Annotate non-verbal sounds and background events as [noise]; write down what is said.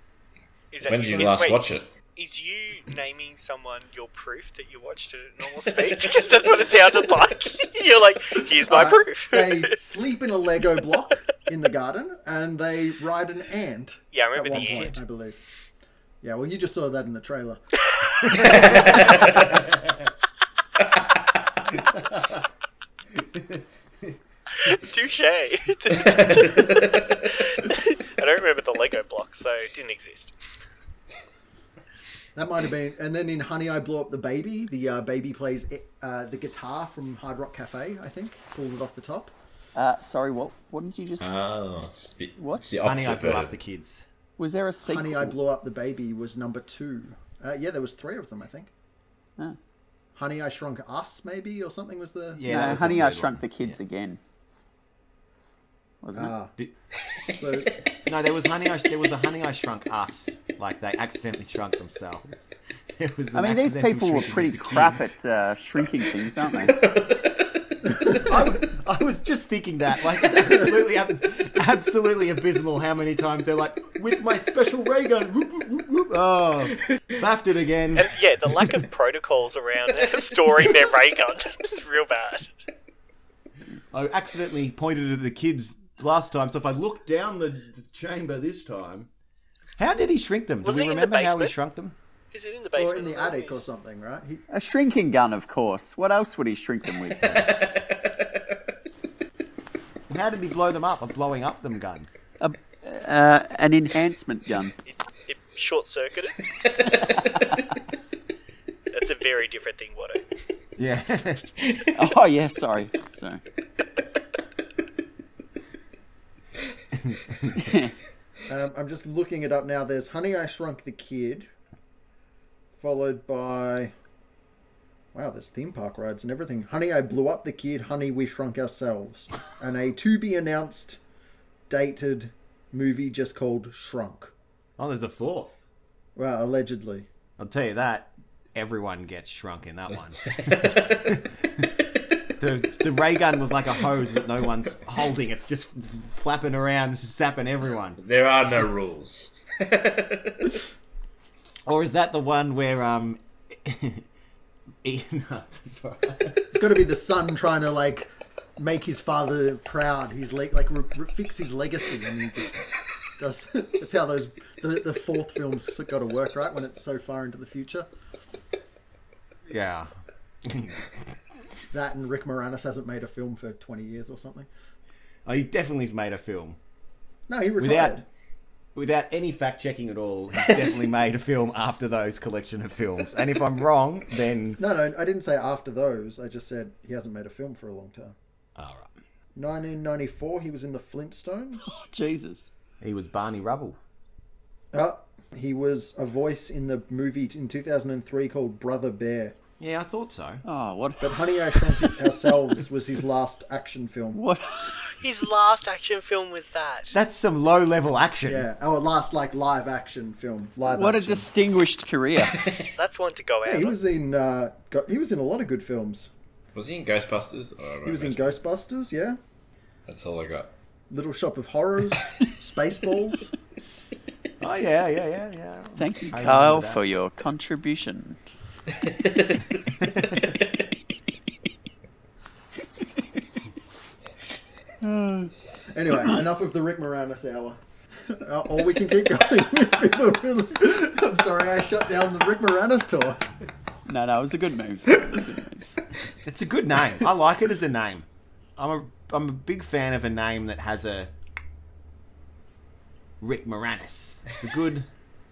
Is that, when did you is- last wait, watch it? Is you naming someone your proof that you watched it at normal speed? [laughs] Because that's what it sounded like. [laughs] You're like, here's my Uh, proof. they sleep in a Lego block in the garden and they ride an ant. Yeah, I remember at one the point, ant. I believe. Yeah, well, you just saw that in the trailer. [laughs] Touche. [laughs] I don't remember the Lego block, so it didn't exist. That might have been. And then in Honey, I Blew Up the Baby, the uh, baby plays uh, the guitar from Hard Rock Cafe, I think, pulls it off the top. Uh, sorry, what? What did you just? Uh, Oh, it's the, What? It's the Honey, I opposite blew bird. up the kids. was there a sequel? Honey, I Blew Up the Baby was number two. Uh, yeah, there was three of them, I think. Oh. Honey, I Shrunk Us, maybe, or something was the. Yeah, that no, was the Honey, I third Shrunk one. the Kids again. Wasn't Ah, Did- so No, there was honey. I, there was a honey. I shrunk us. Like they accidentally shrunk themselves. [laughs] It was. it? I an mean, these accidental people were shrinking of pretty the crap kids. at uh, shrinking things, aren't they? [laughs] I was, I was just thinking that, like, it's absolutely, ab- absolutely abysmal. How many times they're like, with my special ray gun, whoop, whoop, whoop, whoop. oh, baffed it again. And yeah, the [laughs] lack of protocols around storing their ray gun [laughs] is real bad. I accidentally pointed at the kids last time, so if I look down the, the chamber this time, how did he shrink them? Do Was we it in the remember how he basement? shrunk them? Is it in the or basement? in the well? attic or Is- something, right? He, A shrinking gun, of course. What else would he shrink them with? [laughs] How did he blow them up? A blowing up them gun. a, uh, an enhancement gun. It, it short circuited. That's a very different thing, Watto. Yeah, [laughs] Oh yeah, sorry, sorry. Um, I'm just looking it up now. There's Honey, I Shrunk the Kid, followed by. Wow, there's theme park rides and everything. Honey, I Blew Up the Kid, Honey, We Shrunk Ourselves. And a to be announced, dated movie just called Shrunk. oh, there's a fourth. Well, allegedly. I'll tell you that everyone gets shrunk in that one. the, the ray gun was like a hose that no one's holding. It's just flapping around, zapping everyone. There are no rules. Or is that the one where um? [laughs] E- no, sorry. It's got to be the son trying to, like, make his father proud. He's le- like, re- re- fix his legacy. And he just does. That's how those. The, the fourth film's got to work, right? When it's so far into the future. [laughs] yeah. that and Rick Moranis hasn't made a film for 20 years or something. Oh, he definitely's made a film No, he without retired. without any fact checking at all. He's definitely made a film after those collection of films. And if I'm wrong, then No, no, I didn't say after those. I just said he hasn't made a film for a long time. all right. 1994, he was in The Flintstones. Jesus. He was Barney Rubble. Uh, he was a voice in the movie in 2003 called Brother Bear. Yeah, I thought so. Oh, what? But Honey, I Shrunk It Ourselves was his last action film. What? His last action film was that. That's some low level action. Yeah, our last like live action film. Live What a action. distinguished career. That's one to go out. Yeah, he on. was in uh, go- he was in a lot of good films. Was he in Ghostbusters? Oh, He was in Ghostbusters, yeah. That's all I got. Little Shop of [laughs] Horrors, Spaceballs. Oh yeah, yeah, yeah, yeah. Thank you, [laughs] I remember Carl, that. for your contribution. [clears throat] Anyway, enough of the Rick Moranis hour. Uh, or we can keep going. [laughs] People really... I'm sorry, I shut down the Rick Moranis talk. No, no, it was a good move. It was a good move. It's a good name. I like it as a name. I'm a I'm a big fan of a name that has a Rick Moranis. It's a good